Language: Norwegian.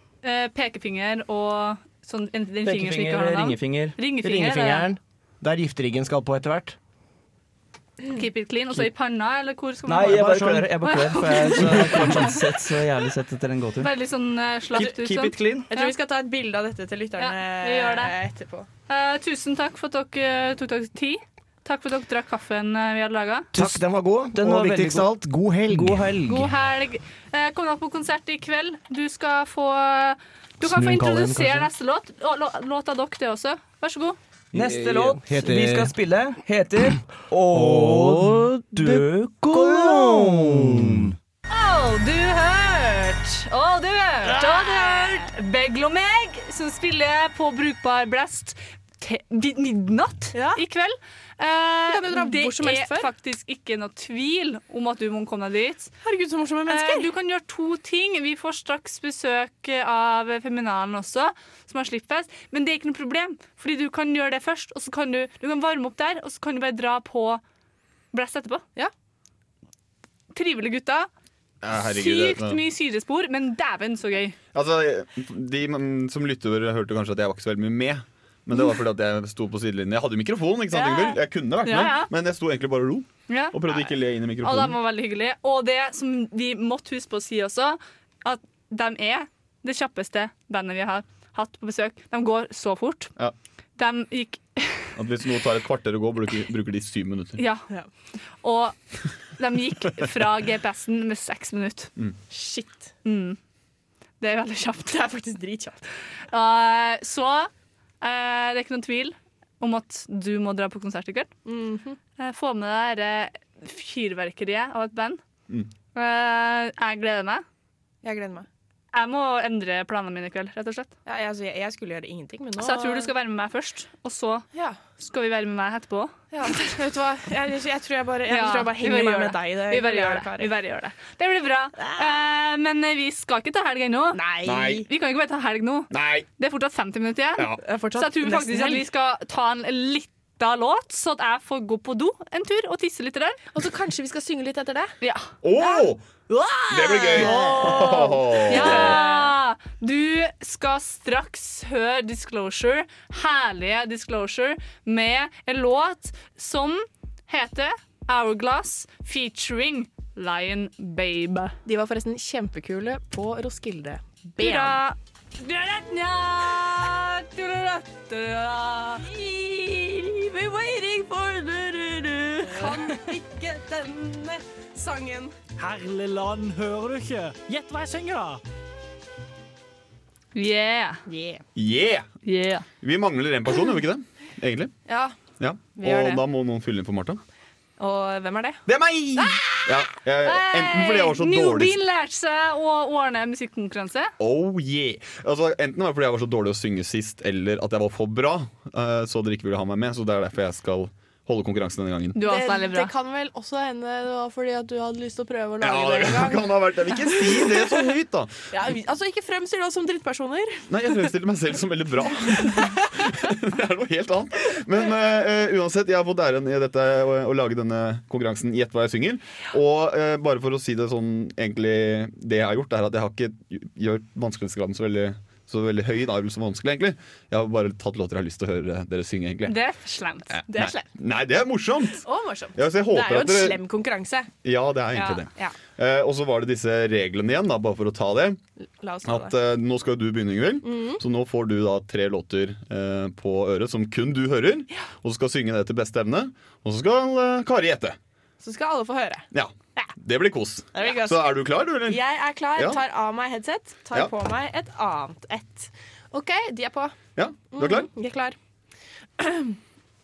Eh, pekefinger og sånn en, den fingeren som ikke Pekefinger, har noe navn. ringefinger. Ringefinger, Ringefingeren. Der gifteriggen skal på etter hvert. ja. Keep it clean. Og så i panna, eller hvor skal man Nei, ha det? jeg bare klør. Jeg Å, bare ja. klør for jeg har fortsatt sett så jævlig sett etter en gåtur. Bare litt sånn eh, slapt Keep- ut. keep sånn. it clean. Jeg tror vi skal ta et bilde av dette til lytterne Ja, vi gjør det. etterpå. Eh, tusen takk for at dere eh, tok dere tid. Takk for at dere drakk kaffen eh, vi hadde laga. Takk, den var god. Den var og veldig viktigst av god. alt, god helg. God helg. God helg. Eh, kom deg på konsert i kveld. Du skal få eh, Du kan Snu få en kalender, introdusere kanskje? neste låt. Og lå- Låt av dere, det også. Vær så god. Neste låt Heter- vi skal spille, heter Å dø kolon. Å, du hørt! Å, du hørt! Å, du hørt! Begl og meg, som spiller på Brukbar Blast til vid- midnatt i kveld. Eh, kan jo dra hvor som helst er før. faktisk ikke noe tvil om at du må komme deg dit. Herregud, så morsomme Eh, du kan gjøre to ting. Vi får straks besøk av Feminalen også, som har slippfest. Men det er ikke noe problem, fordi du kan gjøre det først. Og så kan du, du kan varme opp der, og så kan du bare dra på Blast etterpå. Trivelige gutter. Ja, herregud, det- sånn- Sykt mye syrespor, men dæven så gøy. Altså, De mm, som lytter, hørte kanskje at jeg var ikke så veldig mye med. Men det var fordi at jeg sto på sidelinjen. Jeg hadde jo mikrofon, ikke sant, Ja. Ingvild? Jeg kunne vært med, Ja, ja. men jeg sto egentlig bare og lo. Ja. Og prøvde ikke å le inn i Og de mikrofonen. var veldig hyggelige. Og det som vi måtte huske på å si også, at de er det kjappeste bandet vi har hatt på besøk. De går så fort. Ja. De gikk At hvis noe tar et kvarter å gå, bruker, bruker de syv minutter. Ja. Og de gikk fra GPS-en med seks minutter. Mm. Shit. Mm. Det er veldig kjapt. Det er faktisk dritkjapt. Eh, så eh, det er ikke noen tvil om at du må dra på konsert i kveld. Mhm. Eh, få med deg det fyrverkeriet av et band. Mm. Eh, jeg gleder meg. Jeg gleder meg. Jeg må endre planene mine i kveld, rett og slett. Ja, jeg, altså, jeg, Altså, jeg skulle gjøre ingenting, men nå Så jeg tror du skal være med meg først, og så skal vi være med meg etterpå. Ja, vet du hva? Jeg, jeg, jeg tror jeg bare, jeg, Ja, tror jeg bare vi henger bare meg gjør med deg. Det, Vi bare gjør det. Vi bare gjør det. Det blir bra. Eh, men vi skal ikke ta helg ennå. Nei. Vi kan ikke bare ta helg nå. Nei. Det er fortsatt 50 minutter igjen. Ja. Det er Så fortsatt jeg tror nesten faktisk at helg. vi skal ta en litt lita låt, så at jeg får gå på do en tur og tisse litt der. Og så kanskje vi skal synge litt etter det? Ja. Oh, det blir gøy! Ja! Du skal straks høre Disclosure, herlige Disclosure, med en låt som heter Hourglass featuring Lion Babe. De var forresten kjempekule på Roskilde. Ben. Hurra! We're waiting for Kan ikke denne sangen. Herlig land, hører du ikke? Gjett hva jeg synger, da! Yeah. Yeah! Vi mangler én person, gjør vi ikke det? Egentlig. Ja, Ja. Vi gjør Og det. da må noen fylle inn for Martha. og hvem er det? Det er meg! Ja, jeg, enten fordi jeg var så dårlig Ah! Newbie lærte seg å ordne musikkonkurranse. Oh yeah! Altså, enten var det fordi jeg var så dårlig å synge sist, eller at jeg var for bra, eh, så dere ikke ville ha meg med. Så det er derfor jeg skal holde konkurransen denne gangen. det, det kan vel også hende det var fordi at du hadde lyst til å prøve å Ja, lage det det en gang. kan ha vært det. Jeg vil ikke si det så høyt, da. Ja, vi- altså, ikke fremstill oss som drittpersoner. Nei, jeg fremstiller meg selv som veldig bra. Det er noe helt annet. Men eh, uansett, jeg har fått æren i dette å, å lage denne konkurransen Gjett hva jeg synger. Og eh, bare for å si det sånn, egentlig det jeg har gjort, er at jeg har ikke gjort vanskelighetsgraden så veldig så veldig høy da, eller så vanskelig, egentlig. Jeg har bare tatt låter jeg har lyst til å høre dere synge, egentlig. Det er slemt. Eh, Det er nei. slemt. Nei, det er morsomt! Og morsomt. Ja, så jeg håper det er jo at en dere- slem konkurranse. Ja, det er egentlig det. Ja. Eh, og så var det disse reglene igjen, da, bare for å ta det. La oss ta At det. eh, Nå skal jo du begynne, Ingvild. Mhm. Så nå får du da tre låter eh, på øret som kun du hører. Og så skal synge det til beste evne. Og så skal eh, Kari gjette. Så skal alle få høre. Ja. Det blir kos. Det blir gøy. Så er du klar, du, eller? Jeg er klar. Ja. Tar av meg headset, tar Ja. på meg et annet ett. OK, de er på. Ja, du er klar? Mm, jeg er klar.